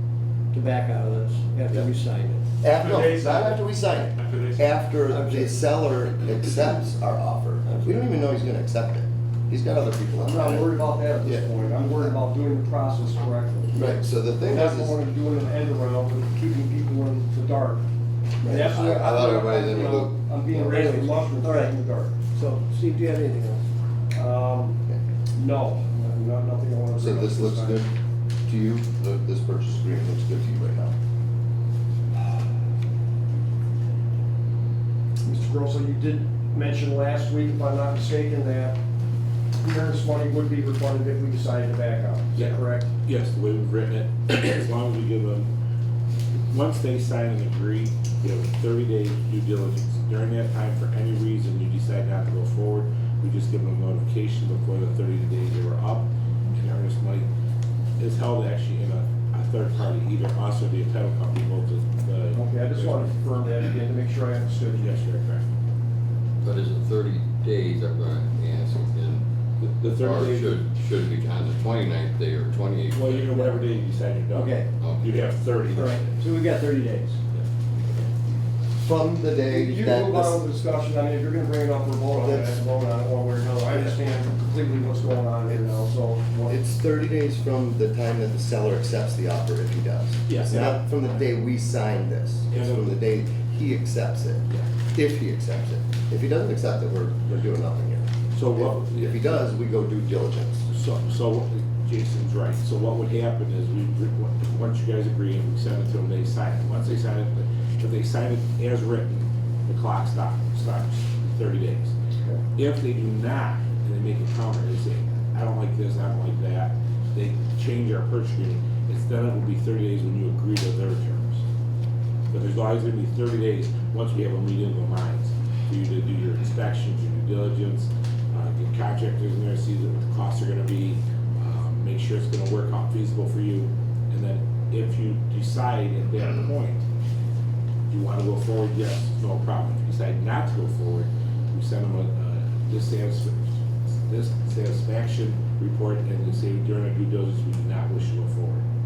to back out of this after we sign it. After, no, After they- not after we sign it. After they- After the seller accepts our offer. We don't even know he's gonna accept it. He's got other people I'm on not worried about that at Yeah. this point, I'm worried about doing the process correctly. Right, so the thing And that's is, what I is want to do in an end around, but keeping people in the dark. And that's Right. what I- I thought everybody did you know, look- I'm being really Anyways, reluctant all to right. keep in the dark. So, Steve, do you have anything else? Um, no, no- nothing I want to. so this looks good to you, The- this purchase agreement looks good to you right now. Mr. Grosso, you did mention last week, if I'm not mistaken, that clearance money would be refunded if we decided to back out, is that Yeah. correct? Yes, the way we've written it, as long as we give them, once they sign and agree, you have thirty days due diligence. During that time, for any reason you decide not to go forward, we just give them notification before the thirty days they were up. And earnest money is held actually in a, a third party, either us or the title company, both the. the- Okay, I just wanted to confirm that again to make sure I understood you. Yes, you're correct. But is it thirty days, I'm gonna ask again, The, the or thirty days, should, should it be on the 29th day or twenty-eighth? well, you know, whatever day you decide you're done. Okay. You'd have thirty. All right, so we've got thirty days. From the day You that move on this, with discussion, I mean, if you're gonna bring it up for a vote on it, That's- it's a vote on it one way or another, I understand completely what's going on here now, so. what- it's thirty days from the time that the seller accepts the offer, if he does. Yes. Not from the day we sign this, it's Yeah. from the day he accepts it, if he accepts it. If he doesn't accept it, we're, we're doing nothing here. So what? If- If he does, we go due diligence. So, so what- Jason's right. So what would happen is we, we- once you guys agree and we send it to them, they sign it. Once they sign it, if they sign it as written, the clock stops, stops thirty days. If they do not, and they make a counter, they say, I don't like this, I don't like that, they change our purchase agreement, it's then it will be thirty days when you agree to their terms. But there's always gonna be thirty days, once we have a meeting of the minds, for you to do your inspections, your due diligence, uh, get contractors in there, see what the costs are gonna be, um, make sure it's gonna work out feasible for you, and then if you decide at that point, you wanna go forward, yes, no problem, if you decide not to go forward, we send them a, a dissatisfaction, dissatisfaction report, and they say during our due diligence, we do not wish to go forward.